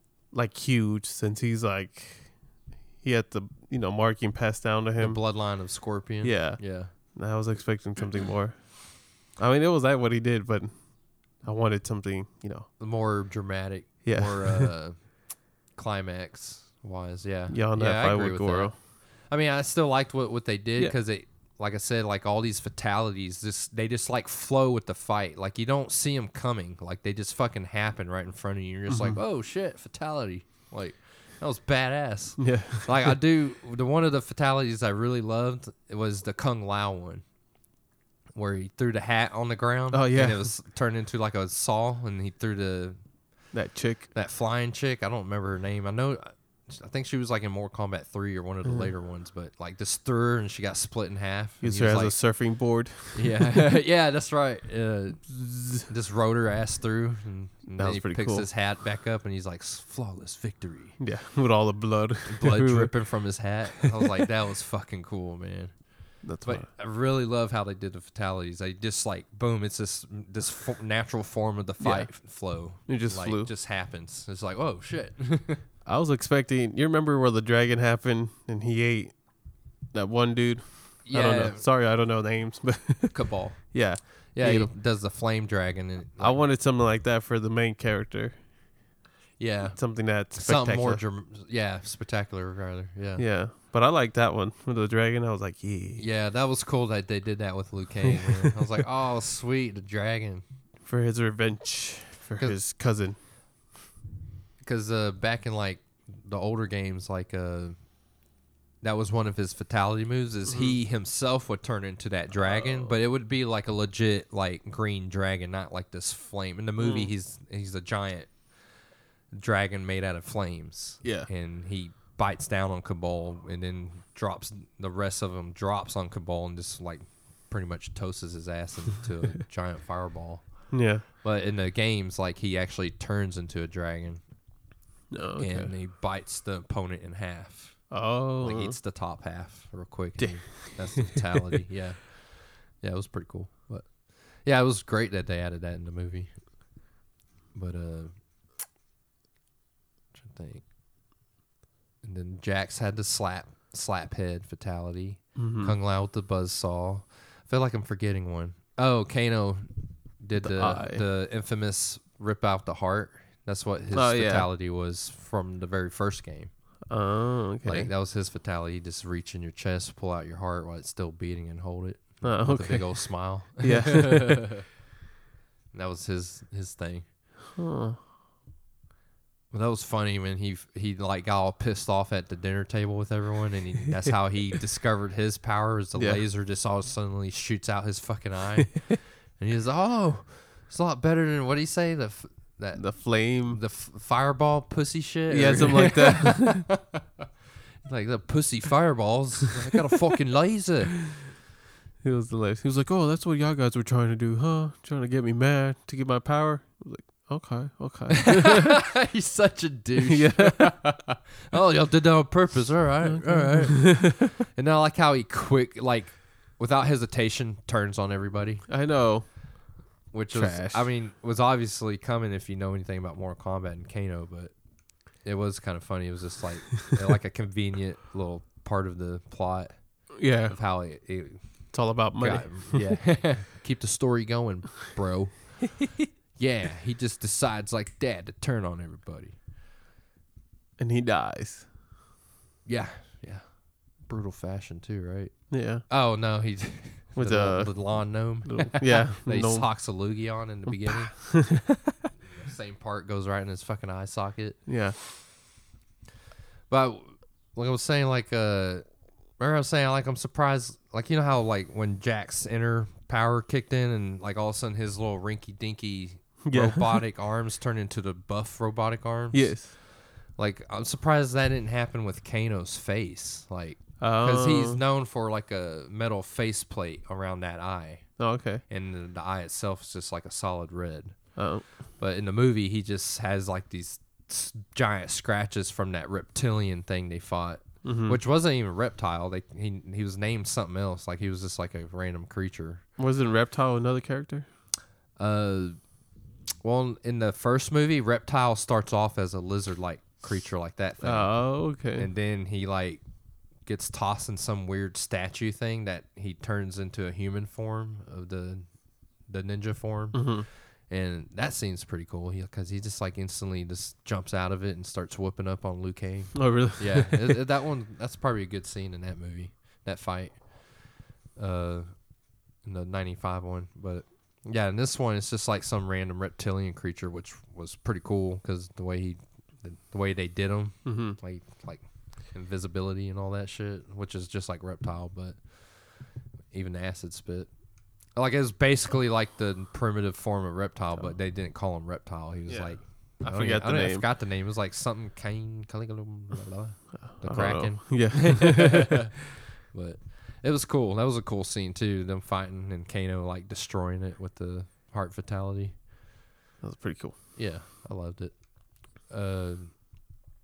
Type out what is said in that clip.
like huge, since he's like he had the you know marking passed down to The him. bloodline of Scorpion. Yeah, yeah. and I was expecting something more. I mean, it was that what he did, but I wanted something, you know. More dramatic, Yeah. more uh, climax wise. Yeah, Yeah, on that I fight agree with that. I mean, I still liked what, what they did Yeah. because it, like I said, like all these fatalities, just they just like flow with the fight. Like you don't see them coming. Like they just fucking happen right in front of you. You're just Mm-hmm. like, oh shit, fatality. Like that was badass. Yeah, like I do the one of the fatalities I really loved was the Kung Lao one. Where he threw the hat on the ground. Oh, yeah. And it was turned into like a saw and he threw the that chick. that flying chick. I don't remember her name. I know. I think she was like in Mortal Kombat three or one of the later ones, but like just threw her and she got split in half. and Used he her as was a surfing board. yeah, yeah, that's right. Uh, just rode her ass through, and, and That then he picks cool. his hat back up, and he's like, "Flawless victory." Yeah, with all the blood. Blood dripping from his hat. I was like, "That was fucking cool, man." That's But what. I really love how they did the fatalities. They just like boom, it's this this fo- natural form of the fight f- flow. It just like, flew. just happens. It's like, oh shit. I was expecting. You remember where the dragon happened and he ate that one dude? yeah, I don't know. Sorry, I don't know names, but Cabal. yeah, Yeah, He he does the flame dragon. And, I wanted something like that for the main character. yeah, Something that's something more, spectacular. yeah, spectacular rather. Yeah. yeah, but I like that one with the dragon. I was like, yeah, yeah, that was cool that they did that with Kang. man. I was like, oh, sweet, the dragon. for his revenge for his cousin. Because uh, back in like the older games, like uh, that was one of his fatality moves. Is he Mm-hmm. himself would turn into that dragon, but it would be like a legit like green dragon, not like this flame. In the movie, Mm. he's he's a giant dragon made out of flames. Yeah. and he bites down on Cabal and then drops the rest of them drops on Cabal and just like pretty much toasts his ass into a giant fireball. Yeah, But in the games, like he actually turns into a dragon No. Okay. and he bites the opponent in half. oh. Like eats the top half real quick. That's the fatality. yeah, yeah, it was pretty cool. But yeah, it was great that they added that in the movie. But uh, trying to think. And then Jax had the slap slap head fatality. Mhm. Kung Lao with the buzz saw. I feel like I'm forgetting one. Oh, Kano did The the the, infamous rip out the heart. That's what his Oh, yeah. fatality was from the very first game. Oh, okay. Like that was his fatality. You just reach in your chest, pull out your heart while it's still beating, and hold it Oh, with a big old smile. Yeah. that was his his thing. Huh. Well, that was funny when he he like got all pissed off at the dinner table with everyone, and he, that's how he discovered his power. Is the Yeah. laser just all suddenly shoots out his fucking eye, and he's like, oh, it's a lot better than what you say the f- that The flame. the f- fireball pussy shit. Yeah, or- something like that. like the pussy fireballs. I got a fucking laser. He was the last. He was like, "Oh, that's what y'all guys were trying to do, huh? Trying to get me mad to get my power." I was like, "Okay, okay." He's such a douche. yeah. Oh, y'all did that on purpose. All right, all right. and I like how he quick, like, without hesitation, turns on everybody, I know. Which Trash. was, I mean, was obviously coming if you know anything about Mortal Kombat and Kano, but it was kind of funny. It was just like, uh, like a convenient little part of the plot Yeah. of how it, it It's all about money. got. Yeah, keep the story going, bro. yeah, he just decides like dad to turn on everybody. And he dies. Yeah, yeah, brutal fashion too, right? Yeah. Oh no, he's With the, the the lawn gnome little- yeah. he no- socks a loogie on in the beginning. Same part goes right in his fucking eye socket. yeah. But like I was saying, like uh, remember I was saying like I'm surprised, like you know how like when Jack's inner power kicked in and like all of a sudden his little rinky dinky Yeah. robotic arms turned into the buff robotic arms. Yes. Like I'm surprised that didn't happen with Kano's face, like because he's Oh. known for like a metal faceplate around that eye. Oh, okay. and the, the eye itself is just like a solid red. Oh. But in the movie, he just has like these s- giant scratches from that reptilian thing they fought, Mhm. which wasn't even reptile. They he he was named something else, like he was just like a random creature. Wasn't Reptile another character? Uh, well, in the first movie, reptile starts off as a lizard-like creature like that thing, Oh, okay. and then he like gets tossed in some weird statue thing that he turns into a human form of the the ninja form. hmm And that scene's pretty cool because he just like instantly just jumps out of it and starts whooping up on Liu Kang. Oh, really? Yeah, it- it- that one that's probably a good scene in that movie, that fight, uh, in the '95 one. But yeah, in this one it's just like some random reptilian creature, which was pretty cool because the way he, the, the way they did him, hmm like like invisibility and all that shit, which is just like reptile, but even acid spit. Like it was basically like the primitive form of reptile, but they didn't call him reptile. He was Yeah. like I don't forget even- the I don't- I name. forgot the name. It was like something Kane, Caligula, blah, blah. the I don't Kraken. know. Yeah. But it was cool. That was a cool scene too. Them fighting and Kano like destroying it with the heart fatality. that was pretty cool. Yeah, I loved it. Uh,